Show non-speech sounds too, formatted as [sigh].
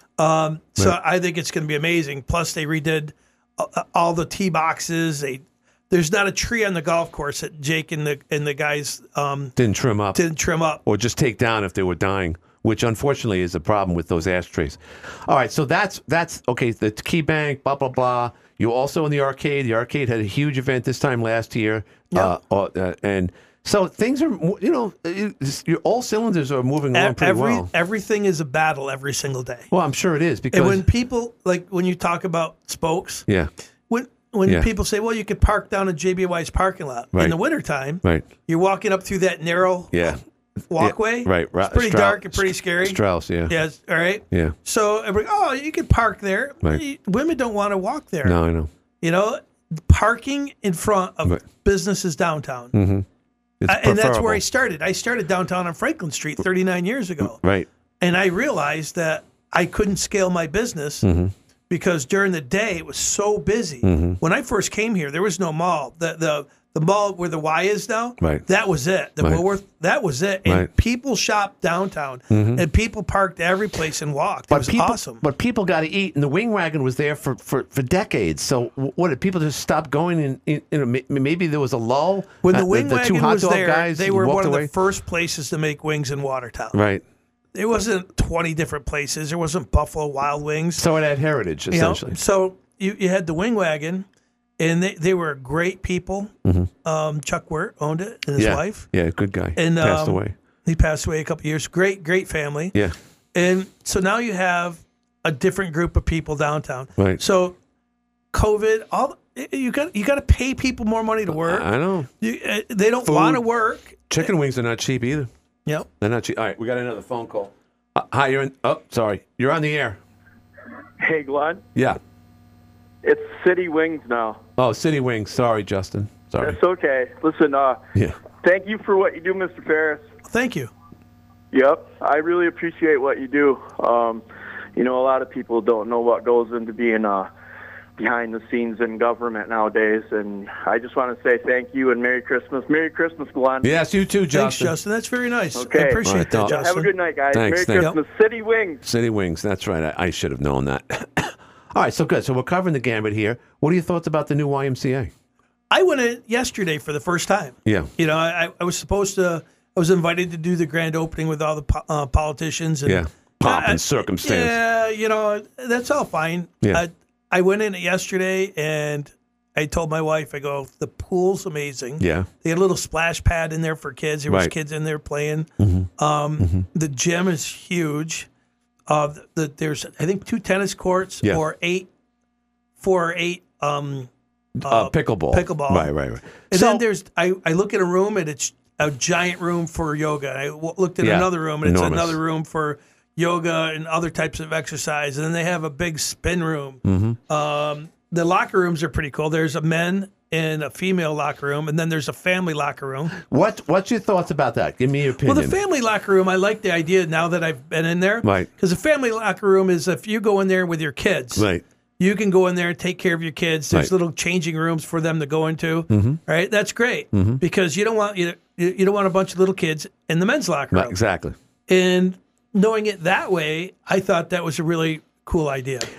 So I think it's going to be amazing. Plus, they redid uh, all the tee boxes. They there's not a tree on the golf course that Jake and the and the guys um, didn't trim up didn't trim up. or just take down if they were dying, which unfortunately is a problem with those ashtrays. All right, so that's that's okay. The key bank, blah blah blah. You also in the arcade. The arcade had a huge event this time last year, uh, uh, and so things are mo- you know it- it's- your all cylinders are moving along pretty E, Every well. everything is a battle every single day. Well, I'm sure it is because And when people like when you talk about spokes, yeah, when when Yeah. people say, "Well, you could park down in JBY's parking lot Right. in the wintertime," right, you're walking up through that narrow yeah, walkway. Yeah, right, right. It's pretty Strau- dark and pretty scary. Strauss, yeah, Yes. All right. yeah. So everybody, oh, you could park there. Right. You- Women don't want to walk there. No, I know. You know, parking in front of Right. businesses downtown. It's I- Uh, and that's where I preferable. started. I started downtown on Franklin Street 39 years ago. Right. And I realized that I couldn't scale my business Mm-hmm. because during the day it was so busy. When I first came here, there was no mall. The the the mall where the Y is now, Right. that was it. The Right. Woolworth, that was it. And Right. people shopped downtown and people parked every place and walked. it was people, awesome. But people got to eat, and the wing wagon was there for, for, for decades. So w- what did people just stop going? And you know, may- maybe there was a lull When Uh, the wing two wagon hot was dog there, guys they were walked one away. of the first places to make wings in Watertown. right. It wasn't 20 different places. There wasn't Buffalo Wild Wings. So it had heritage you know? essentially. So you, you had the wing wagon, and they, they were great people. Um, Chuck Wirt owned it and his Mm-hmm. yeah. wife, Yeah, good guy. and Passed um, away. He passed away a couple years. Great, great family. Yeah. And so now you have a different group of people downtown. Right. So COVID, all you got you got to pay people more money to work. I know. You, uh, they don't want to work. Chicken wings are not cheap either. Yep. They're not cheap. All right, we got another phone call. Uh, hi, you're in. Oh, sorry. You're on the air. Hey, Glenn, Yeah. it's City Wings now. Oh, City Wings. Sorry, Justin. Sorry. That's okay. Listen, uh, Yeah. thank you for what you do, Mr. Ferris. Thank you. Yep, I really appreciate what you do. Um, you know, a lot of people don't know what goes into being uh, behind the scenes in government nowadays, and I just want to say thank you and Merry Christmas. Merry Christmas, Glenn. Yes, you too, Justin. Thanks, Justin. That's very nice. I Okay. appreciate Right, that, now- Justin. Have a good night, guys. Thanks, Merry thanks. Christmas. City Wings. City Wings. That's right. I, I should have known that. [coughs] All right, so good. So we're covering the gambit here. What are your thoughts about the new YMCA? I went in yesterday for the first time. Yeah. You know, I, I was supposed to, I was invited to do the grand opening with all the po- uh, politicians. And Yeah. Pomp I- and circumstance. Yeah, you know, that's all fine. Yeah. I, I went in yesterday and I told my wife, I go, the pool's amazing. Yeah. They had a little splash pad in there for kids. There was Right. Mm-hmm. kids in there playing. Um, The gym is huge. Uh, the, there's, I think, two tennis courts Yeah. or eight, four or eight um, Uh, pickleball. pickleball. Right, right, right. and so, then there's I, I look at a room and it's a giant room for yoga. I w- looked at Yeah, another room and enormous. it's another room for yoga and other types of exercise. And then they have a big spin room. Mm-hmm. Um, the locker rooms are pretty cool. There's a men and a female locker room, and then there's a family locker room. what, what's your thoughts about that? Give me your opinion. Well, the family locker room, I like the idea now that I've been in there. Right. Because the family locker room is if you go in there with your kids, Right. you can go in there and take care of your kids. There's Right. Mm-hmm. little changing rooms for them to go into. Right, that's great because you don't want you you don't want a bunch of little kids in the men's locker room. Right, exactly. And knowing it that way, I thought that was a really cool idea.